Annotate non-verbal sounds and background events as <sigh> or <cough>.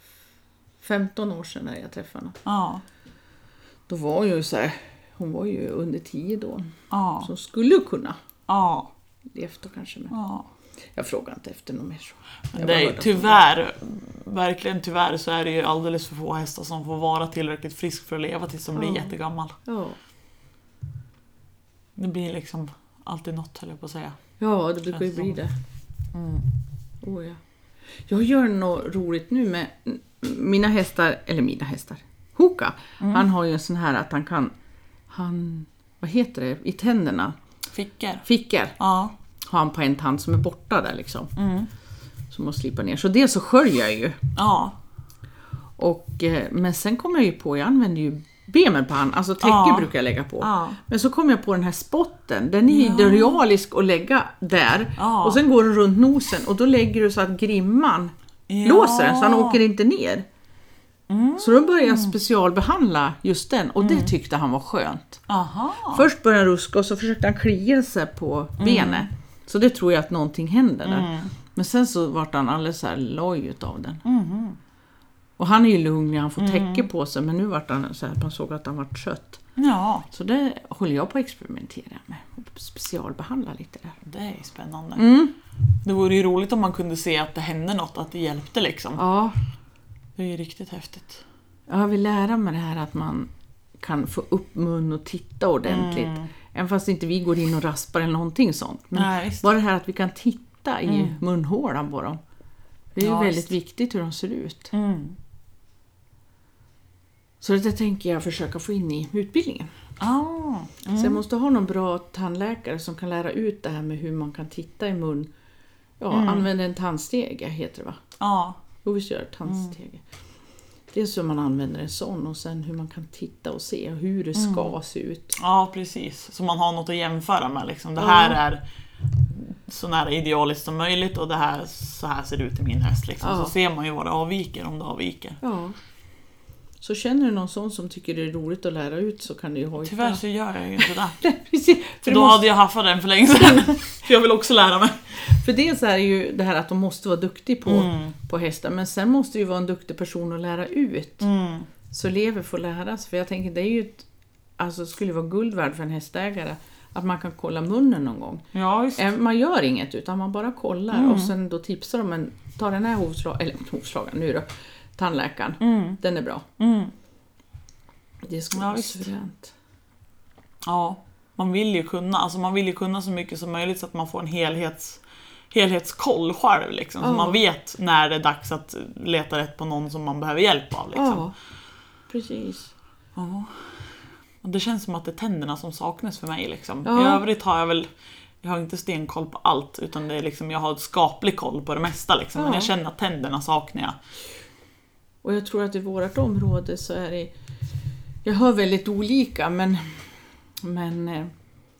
15 år sedan när jag träffade henne. Ja. Då var hon ju så här, hon var ju under 10 då. Ja. Så hon skulle kunna Ja. levt då kanske. Men ja. jag frågar inte efter något mer. så. Jag bara Det är, hörde ju- att- tyvärr, verkligen tyvärr så är det ju alldeles för få hästar som får vara tillräckligt frisk för att leva tills de blir Ja. jättegammal. Ja. Det blir liksom alltid något höll jag på att säga. ja, det brukar Känns ju bli som. det. Mm. Oh, ja. Jag gör något roligt nu med mina hästar, eller mina hästar, Hoka. Mm. Han har ju en sån här att han kan, han, vad heter det, i tänderna, Fickor. fickor. Ja. har han på en tand som är borta där liksom. Mm. Som måste slipa ner. Så det så sköljer jag ju. Ja. Och, eh, men sen kom jag ju på, jag använder ju bemen på han, alltså täcke Ja. brukar jag lägga på. Ja. Men så kom jag på den här spotten, den är idealisk att lägga där. Ja. Och sen går den runt nosen och då lägger du så att grimman Ja. Mm. låser den så han åker inte ner. Så då började jag specialbehandla just den och det tyckte han var skönt. Aha. Först började han ruska och så försökte han klia sig på benet. Så det tror jag att någonting händer där. Men sen så vart han alldeles så här loj utav den. Och han är ju lugn när han får täcke på sig men nu vart han så här, man såg att han vart trött. Ja. Så det håller jag på att experimentera med. och Specialbehandla lite där. Det är ju spännande. Det vore ju roligt om man kunde se att det hände något, att det hjälpte liksom. Ja, Det är ju riktigt häftigt. jag vill lära mig det här att man kan få upp mun och titta ordentligt. Även fast inte vi går in och raspar eller någonting sånt. Men Nej, visst. bara det här att vi kan titta i munhålan på dem. Det är ju Mm. Ja, väldigt visst. viktigt hur de ser ut. Mm. Så det tänker jag försöka få in i utbildningen. Ah. Så jag måste ha någon bra tandläkare som kan lära ut det här med hur man kan titta i mun. Ja, Mm. använda en tandstege heter det va? Ja. Jo, visst gör det. Tandstege. Mm. Dels hur man använder en sån och sen hur man kan titta och se hur det ska Mm. se ut. ja, precis. Så man har något att jämföra med. Liksom. Det här Ja. är så nära idealiskt som möjligt och det här, så här ser det ut i min häst. Liksom. Ja. Så ser man ju vad det avviker, om det avviker. Ja. Så känner du någon sån som tycker det är roligt att lära ut så kan du ju hojta. Tyvärr så gör jag ju <laughs> inte det. <laughs> Precis, för, För det då måste, hade jag haffat den för länge sedan. <laughs> För jag vill också lära mig. för dels är det ju det här att de måste vara duktiga på, Mm. på hästar men sen måste ju vara en duktig person att lära ut. Mm. Så elever får läras. För jag tänker det är ju ett, alltså skulle vara guld värd för en hästägare att man kan kolla munnen någon gång. Ja, visst. Eh, Man gör inget utan man bara kollar och Mm. sen då tipsar de en, ta den här hovslag, eller <laughs> hovslagaren nu då, tandläkaren, Mm. den är bra. Mm. Det skulle Ja, vara visst. suveränt. Ja, man vill ju kunna, alltså man vill ju kunna så mycket som möjligt så att man får en helhets, helhetskoll själv. Liksom. Så Ja. man vet när det är dags att leta rätt på någon som man behöver hjälp av. Liksom. Ja, liksom. precis. Ja. Och Det känns som att det är tänderna som saknas för mig liksom. Ja. I övrigt har jag väl jag har inte stenkoll på allt utan det är liksom, jag har skaplig koll på det mesta liksom. Men Ja. jag känner att tänderna saknar jag. Och jag tror att i vårt område så är det... Jag hör väldigt olika men... Men... eh,